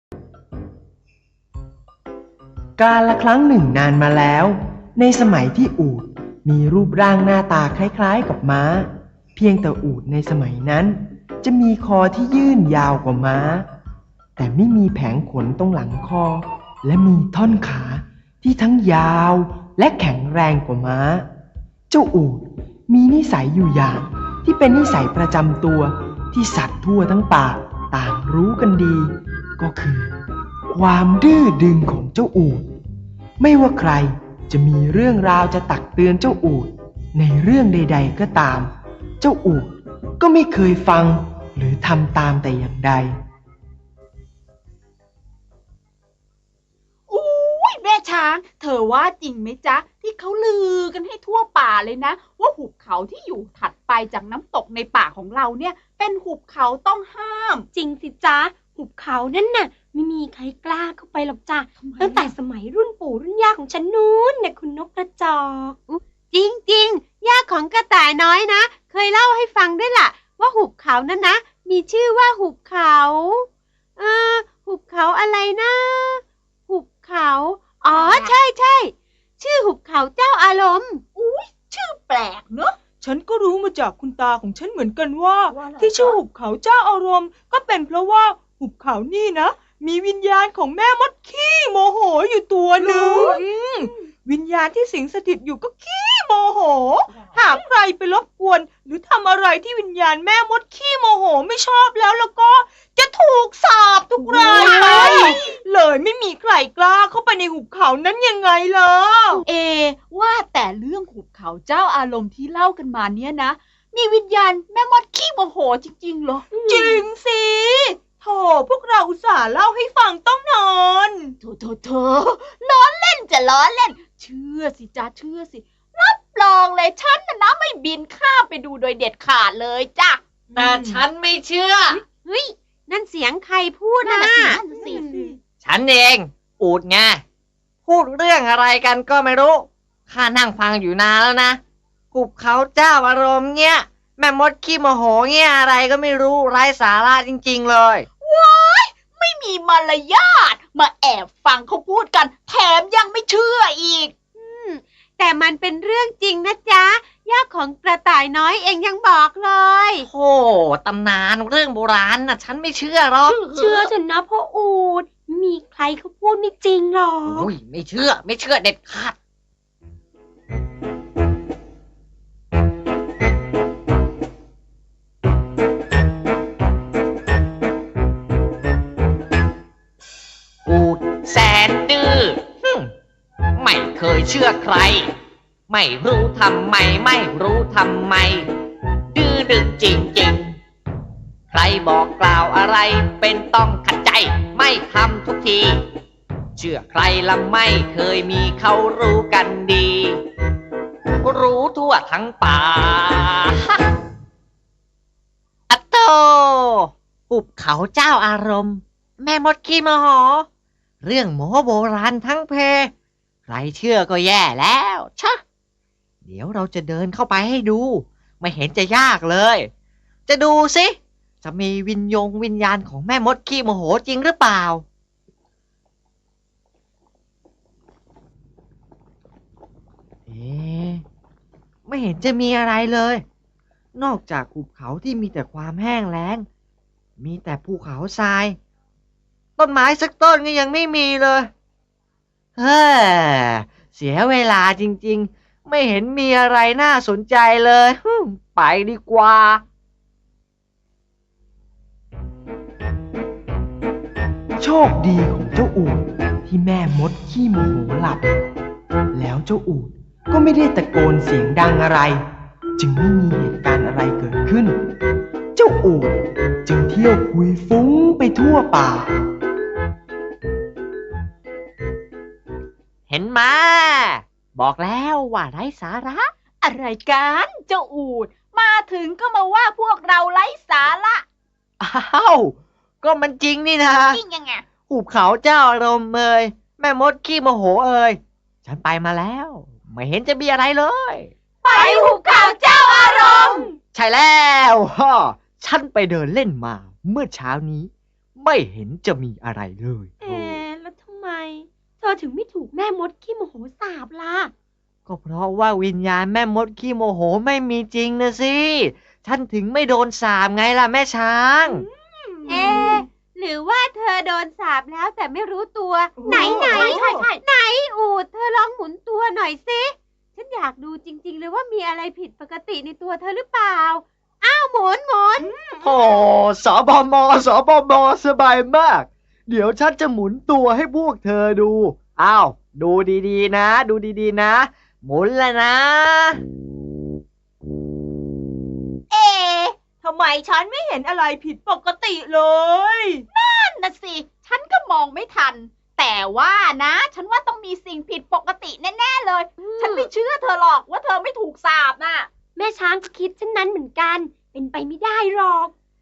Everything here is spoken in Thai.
กาลละครั้งหนึ่งนานมาแล้ว ในสมัยที่อูดมีรูปร่างหน้าตาคล้ายๆกับม้า เพียงแต่อูดในสมัยนั้น จะมีคอที่ยื่นยาวกว่าม้า แต่ไม่มีแผงขนตรงหลังคอ และมีท่อนขาที่ทั้งยาวและแข็งแรงกว่าม้า เจ้าอูดมีนิสัยอยู่อย่างที่เป็นนิสัยประจำตัว ที่สัตว์ทั่วทั้งป่าต่างรู้กันดี ก็คือ ความดื้อดึงของเจ้าอูดไม่ว่าใครจะมีเรื่องราวจะตักเตือนเจ้าอูดในเรื่องใด ๆ ก็ตาม เจ้าอูดก็ไม่เคยฟังหรือทำตามแต่อย่างใดอุ้ยแม่ช้าง เธอว่าจริงไหมจ๊ะ ที่เขาลือกันให้ทั่วป่าเลยนะ ว่าหุบเขาที่อยู่ถัด ไปจากน้ำตกในป่าของเราเนี่ย เป็นหุบเขาต้องห้าม จริงสิจ๊ะหุบเขานั่นน่ะ ไม่มีใครกล้าเข้าไปหรอกจ้ะตั้งแต่สมัยรุ่นปู่รุ่นย่าของฉันนู้นเนี่ยคุณนกกระจอกจริงๆย่าของกระต่ายน้อยนะ เคยเล่าให้ฟังด้วยล่ะ ว่าหุบเขานั้นนะ มีชื่อว่าหุบเขาเออหุบเขาอะไรนะ หุบเขา อ๋อใช่ใช่ชื่อหุบเขาเจ้าอารมณ์ชื่อแปลกเนอะ ฉันก็รู้มาจากคุณตาของฉันเหมือนกันว่า ว่าอะไรที่ชื่อคะ หุบเขาเจ้าอารมณ์ ก็เป็นเพราะว่าหุบเขานี่นะ มีวิญญาณของแม่มดขี้โมโหอยู่ตัวหนึ่งอื มวิญญาณที่สิงสถิตอยู่ก็ขี้โมโห หากใครไปรบกวน หรือทำอะไรที่วิญญาณแม่มดขี้โมโหไม่ชอบแล้วแล้วก็ จะถูกสาบทุกรายไปเลยไม่มีใครกล้าเข้าไปในหุบเขานั้นยังไงล่ะ เอ ว่าแต่เรื่องหุบ เขาเจ้าอารมณ์ที่เล่ากันมาเนี่ยนะ มีวิญญาณแม่มดขี้โมโหจริงๆเหรอ จริงสิโถพวกเราอุตส่าห์เล่าให้ฟังต้องนอนโถโถโถล้อเล่นจะล้อเล่น เชื่อสิจ้าเชื่อสิ รับรองเลยฉันน่ะนะไม่บินข้ามไปดูโดยเด็ดขาดเลยจ้ะแต่ฉันไม่เชื่อ เฮ้ย นั่นเสียงใครพูดนั่นนะน่ะสินั่นน่ะสิฉันเอง อูดไง พูดเรื่องอะไรกันก็ไม่รู้ ข้านั่งฟังอยู่นานแล้วนะหุบเขาเจ้าอารมณ์เงี้ย แม่มดขี้โมโหเงี้ยอะไรก็ไม่รู้ไร้สาระจริง ๆ เลยไม่มีมารยาทมาแอบฟังเขาพูดกัน แถมยังไม่เชื่ออีกแต่มันเป็นเรื่องจริงนะจ๊ะย่าของกระต่ายน้อยเองยังบอกเลยโอ้ตำนานเรื่องโบราณน่ะ ฉันไม่เชื่อหรอก เชื่อเถอะนะพ่ออูดไม่มีใครเขาพูดไม่จริงหรอกโอ้ยไม่เชื่อ ไม่เชื่อเด็ดขาด ไม่รู้ทำไม ไม่รู้ทำไม ดื้อดึงจริงๆใครบอกกล่าวอะไรเป็นต้องขัดใจ ไม่ทำทุกที เชื่อใครละไม่เคยมีเขารู้กันดี รู้ทั่วทั้งป่าอะโตหุบเขาเจ้าอารมณ์ แม่มดขี้มโหเรื่องโมโบราณทั้งเพ ใครเชื่อก็แย่แล้วชะ เดี๋ยวเราจะเดินเข้าไปให้ดู ไม่เห็นจะยากเลย จะดูสิ จะมีวิญญงวิญญาณของแม่มดขี้โมโหจริงหรือเปล่า เอ๊ไม่เห็นจะมีอะไรเลย นอกจากหุบเขาที่มีแต่ความแห้งแล้ง มีแต่ภูเขาทราย ต้นไม้สักต้นก็ยังไม่มีเลย เฮ้อเสียเวลาจริง ๆ ไม่เห็นมีอะไรน่าสนใจเลยฮึ่มไปดีกว่าโชคดีของเจ้าอูดที่แม่มดขี้โมโหหลับ แล้วเจ้าอูดก็ไม่ได้ตะโกนเสียงดังอะไร จึงไม่มีเหตุการณ์อะไรเกิดขึ้น เจ้าอูดจึงเที่ยวคุยฟุ้งไปทั่วป่า เห็นมา บอกแล้วว่าไร้สาระ อะไรกันเจ้าอูด มาถึงก็มาว่าพวกเราไร้สาระ อ้าว ก็มันจริงนี่นะจริงยังไงหุบเขาเจ้าอารมณ์เอ่ยแม่มดขี้โมโหเอ่ยฉันไปมาแล้ว ไม่เห็นจะมีอะไรเลย ไปหุบเขาเจ้าอารมณ์ ใช่แล้วฮ่อฉันไปเดินเล่นมาเมื่อเช้านี้ ไม่เห็นจะมีอะไรเลยเอ๊ะแล้วทำไม เธอถึงไม่ถูกแม่มดขี้โมโหสาบล่ะ ก็เพราะว่าวิญญาณแม่มดขี้โมโหไม่มีจริงนะสิฉันถึงไม่โดนสาบไงล่ะแม่ช้าง เอ๊ะหรือว่าเธอโดนสาปแล้วแต่ไม่รู้ตัว ไหนไหนใช่ใช่ ไหนอูดเธอลองหมุนตัวหน่อยสิ ฉันอยากดูจริง ๆ เลยว่ามีอะไรผิดปกติในตัวเธอหรือเปล่า อ้าวหมุนหมุน โอ้สบมสบมสบายมาก เดี๋ยวฉันจะหมุนตัวให้พวกเธอดู อ้าว ดูดีๆนะ ดูดีๆนะ หมุนแล้วนะ เอ๊ะทำไมฉันไม่เห็นอะไรผิดปกติเลย นั่นนะสิ ฉันก็มองไม่ทัน แต่ว่านะ ฉันว่าต้องมีสิ่งผิดปกติแน่ๆเลย ฉันไม่เชื่อเธอหรอกว่าเธอไม่ถูกสาบน่ะ แม่ช้างก็คิดเช่นนั้นเหมือนกัน เป็นไปไม่ได้หรอก